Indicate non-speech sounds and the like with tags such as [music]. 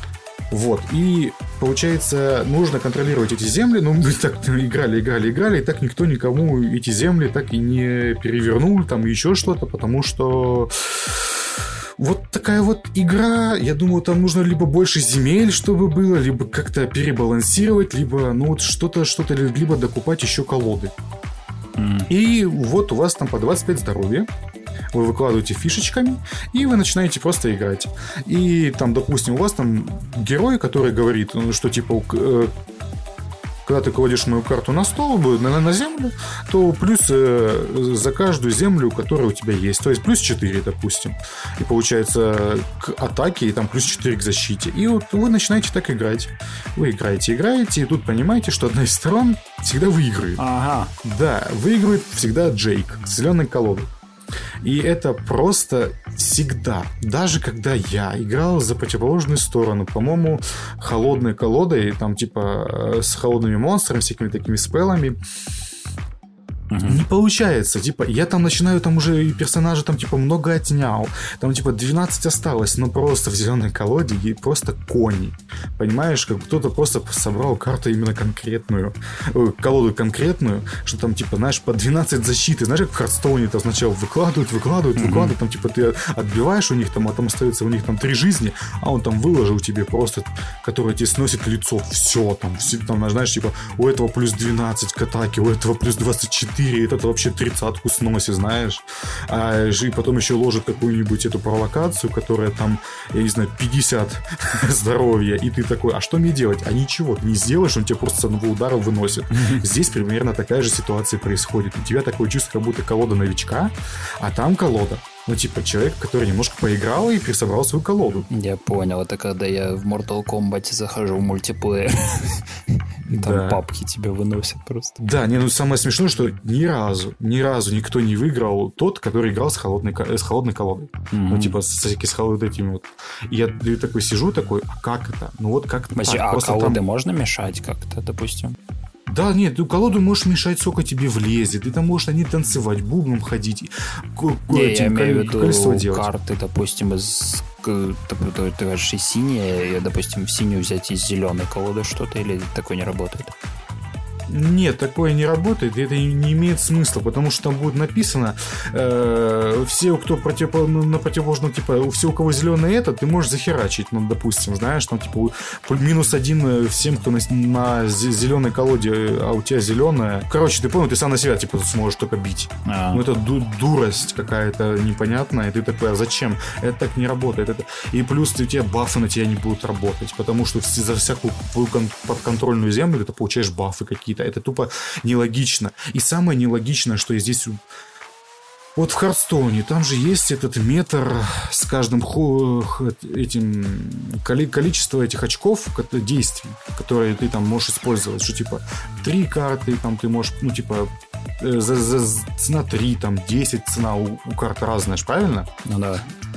Вот. И получается, нужно контролировать эти земли. Ну, [laughs] мы так играли, играли, играли, и так никто никому эти земли так и не перевернул, там еще что-то, потому что вот такая вот игра, я думаю, там нужно либо больше земель, чтобы было, либо как-то перебалансировать, либо, ну вот что-то, что-то, либо докупать еще колоды. И вот у вас там по 25 здоровья. Вы выкладываете фишечками, и вы начинаете просто играть. И там, допустим, у вас там герой, который говорит, ну, что типа э, когда ты кладешь мою карту на стол, на, на землю, то плюс э, за каждую землю, которая у тебя есть. То есть плюс 4, допустим. И получается к атаке, и там плюс 4 к защите. И вот вы начинаете так играть. Вы играете, играете, и тут понимаете, что одна из сторон всегда выиграет. Ага. Да, выигрывает всегда Джейк с зеленой колодой. И это просто всегда. Даже когда я играл за противоположную сторону, по-моему, холодной колодой, там типа э, с холодными монстрами, всякими такими спелами, Угу. Не получается. Типа, я там начинаю, там уже и персонажа там, типа, много отнял. Там, типа, 12 осталось, но просто в зеленой колоде и просто кони. Понимаешь, как кто-то просто собрал карту именно конкретную, э, колоду конкретную, что там, типа, знаешь, по 12 защиты. Знаешь, как в Хардстоуне это сначала выкладывают, выкладывают, угу. выкладывают, там, типа, ты отбиваешь у них там, а там остается у них там три жизни, а он там выложил тебе просто, которое тебе сносит лицо, все, там, все, там, знаешь, типа, у этого плюс 12 к атаке, у этого плюс 24 4, это вообще тридцатку сносит, знаешь. А, и потом еще ложит какую-нибудь эту провокацию, которая там, я не знаю, 50 [laughs] здоровья, и ты такой, а что мне делать? А ничего, ты не сделаешь, он тебя просто с одного удара выносит. [laughs] Здесь примерно такая же ситуация происходит. У тебя такое чувство, как будто колода новичка, а там колода ну, типа, человек, который немножко поиграл и пересобрал свою колоду. Я понял. Это когда я в Mortal Kombat захожу в мультиплеер. [laughs] И там да. папки тебя выносят просто. Да, не, ну самое смешное, что ни разу, ни разу никто не выиграл тот, который играл с холодной, с холодной колодой. Mm-hmm. Ну, типа, с, с, с холодной этими вот. И я, я такой сижу, такой, а как это? Ну вот как это так? А колоды там... можно мешать как-то, допустим? Да, нет, ты колоду можешь мешать, сколько тебе влезет. Ты там можешь на ней танцевать, бубном ходить. Не, я имею в виду карты, допустим, из ты, говоришь, и синие, допустим, в синюю взять из зеленой колоды что-то, или такое не работает? Нет, такое не работает, это не имеет смысла, потому что там будет написано, э, все, кто против, на противоположном, типа, все, у кого зеленый это, ты можешь захерачить, ну, допустим, знаешь, там, типа, минус один э, всем, кто на, на зеленой колоде, а у тебя зеленая. Короче, ты понял, ты сам на себя, типа, сможешь только бить. А. Ну, это ду- дурость какая-то непонятная, и ты такой, а зачем? Это так не работает. Это... И плюс ты, у тебя бафы на тебя не будут работать, потому что за всякую подконтрольную землю ты получаешь бафы какие-то какие-то. Это тупо нелогично. И самое нелогичное, что я здесь вот в Хардстоуне там же есть этот метр с каждым этим количество этих очков действий, которые ты там можешь использовать, что типа три карты, там ты можешь, ну типа э, за, за, цена 3, там 10 цена у, у карт разная, правильно? Ну да.